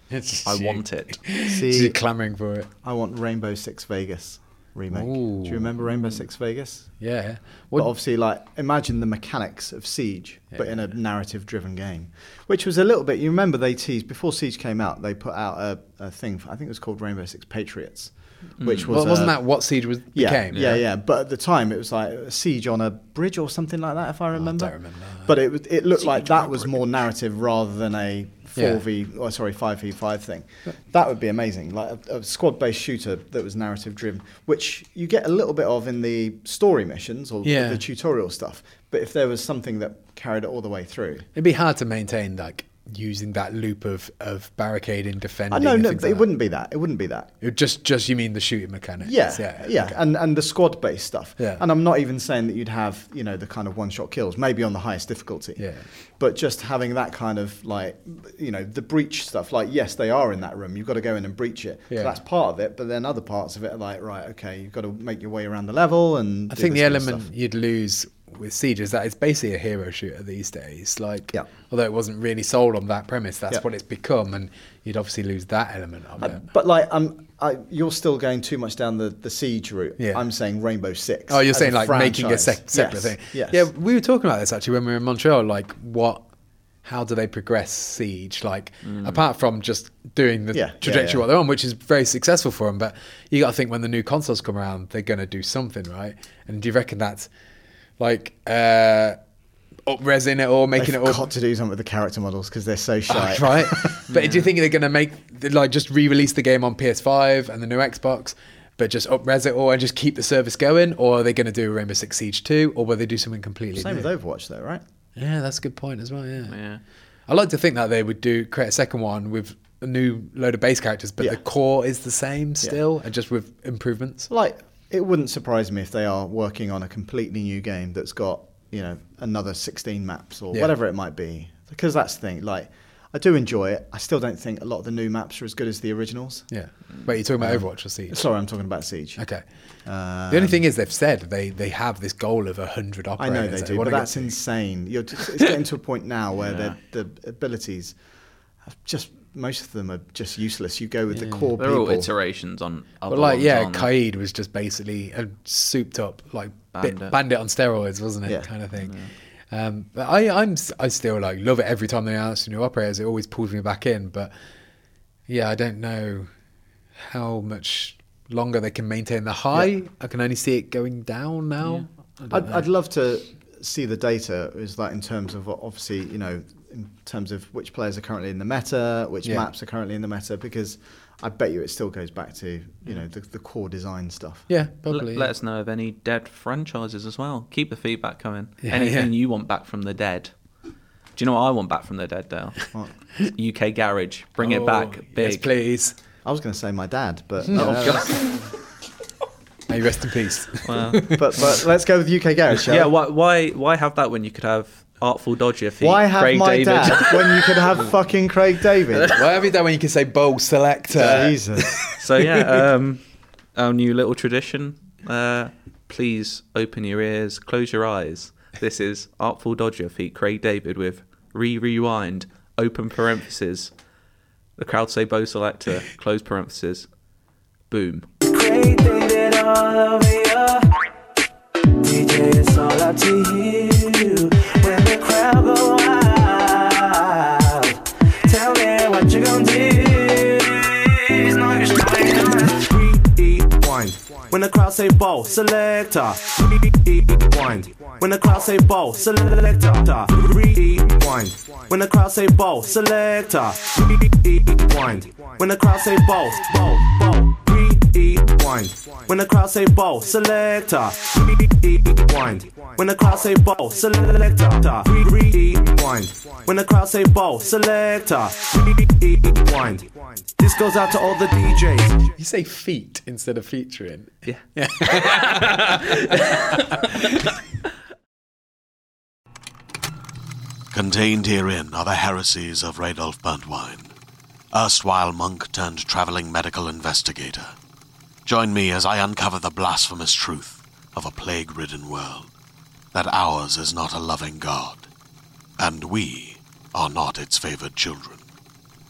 It's just I you. want it. See, She's clamoring for it. I want Rainbow Six Vegas remake. Ooh. Do you remember Rainbow Six Vegas? Yeah. But What, obviously, like imagine the mechanics of Siege, but in a narrative-driven game, which was a little bit. You remember they teased before Siege came out. They put out a, a thing. For, I think it was called Rainbow Six Patriots, which was Hmm. well, wasn't a- that what Siege was uh, yeah, became? Yeah, yeah, But at the time, it was like a siege on a bridge or something like that, if I remember. remember. But it was- it looked like that was more narrative rather than a Yeah. four v, oh, sorry, five v five thing. That would be amazing, like a, a squad based shooter that was narrative driven, which you get a little bit of in the story missions or Yeah. the tutorial stuff. But if there was something that carried it all the way through, It'd be hard to maintain like using that loop of of barricading, defending. I know and no, things it like that. wouldn't be that. It wouldn't be that. It would just just you mean the shooting mechanics? Yeah, yeah, yeah, okay. and and the squad based stuff. Yeah. and I'm not even saying that you'd have you know the kind of one shot kills, maybe on the highest difficulty. Yeah. but just having that kind of like you know the breach stuff. Like yes, they are in that room. You've got to go in and breach it. Yeah. So that's part of it. But then other parts of it are like right, okay, you've got to make your way around the level and. I do think this the kind of element stuff. you'd lose with Siege is that it's basically a hero shooter these days. Like, Yeah. although it wasn't really sold on that premise, that's Yeah. what it's become, and you'd obviously lose that element of it. But like, um, I, you're still going too much down the, the siege route. Yeah. I'm saying Rainbow Six. Oh, you're as a saying like making a franchise. sec- Yes, separate thing? Yes. Yeah, we were talking about this actually when we were in Montreal. Like, what? How do they progress Siege? Like, apart from just doing the Mm. Yeah, yeah, trajectory yeah. what they're on, which is very successful for them. But you got to think when the new consoles come around, they're going to do something, right? And do you reckon that's like uh, up resing it all, making They've it all Oh, got to do something with the character models because they're so shy. right? but do you think they're going to make like just re-release the game on PS5 and the new Xbox, but just up-res it all and just keep the service going, or are they going to do Rainbow Six Siege 2, or will they do something completely Same new? with Overwatch though, right? Yeah, that's a good point as well. Yeah. Yeah. I like to think that they would do create a second one with a new load of base characters, but Yeah. the core is the same still, and just with improvements. Like, it wouldn't surprise me if they are working on a completely new game that's got, you know, another 16 maps or Yeah. whatever it might be. Because that's the thing. Like, I do enjoy it. I still don't think a lot of the new maps are as good as the originals. Yeah. Wait, you're talking about Overwatch or Siege? Sorry, I'm talking about Siege. Okay. Um, the only thing is, they've said they, they have this goal of 100 I operators. know they They do, wanna but get that's to- insane. You're just, it's getting to a point now where the the abilities, have just most of them are just useless. You go with the core They're all people. iterations on other But like, ones, yeah, aren't they? Kaid was just basically a souped up like bandit, Bandit. bit, bandit on steroids, wasn't it? Yeah. Kind of thing. Um, but I, I'm, s- I still like love it every time they announce new operators. It always pulls me back in. But yeah, I don't know how much longer they can maintain the high. I can only see it going down now. I don't I'd, know. I'd love to see the data is that in terms of obviously you know in terms of which players are currently in the meta, which Yeah. maps are currently in the meta, because I bet you it still goes back to you know the, the core design stuff. Yeah, L- probably. let us know of any dead franchises as well. Keep the feedback coming. Yeah, Anything yeah. you want back from the dead. Do you know what I want back from the dead, Dale? What? UK Garage. Bring Oh, it back Yes, big. please. I was going to say my dad, but uh, Oh, God. May you rest in peace. Wow. but but let's go with UK Garage. shall yeah, we? why, why why have that when you could have Artful Dodger feat? Why have Craig my David. dad when you could have fucking Craig David? Why have you done when you can say bowl selector? Jesus. so yeah, um, our new little tradition. Uh, please open your ears, close your eyes. This is Artful Dodger feat Craig David with re rewind, open parentheses. The crowd say Bo Selector, close parentheses. Boom. Rewind. When the crowd say bow, selector. Rewind. When the crowd say bow, selector. Rewind. When the crowd say bow, selector. Rewind. When the crowd say bow, bow, bow. Rewind. When the crowd say bow, selector. Rewind. When the crowd say bow, selector. Rewind. When the crowd say bow, selector. Rewind. This goes out to all the DJs. You say feet instead of featuring. Yeah. Contained herein are the heresies of Radolf Buntwine, erstwhile monk turned traveling medical investigator. Join me as I uncover the blasphemous truth of a plague ridden world that ours is not a loving God, and we are not its favored children.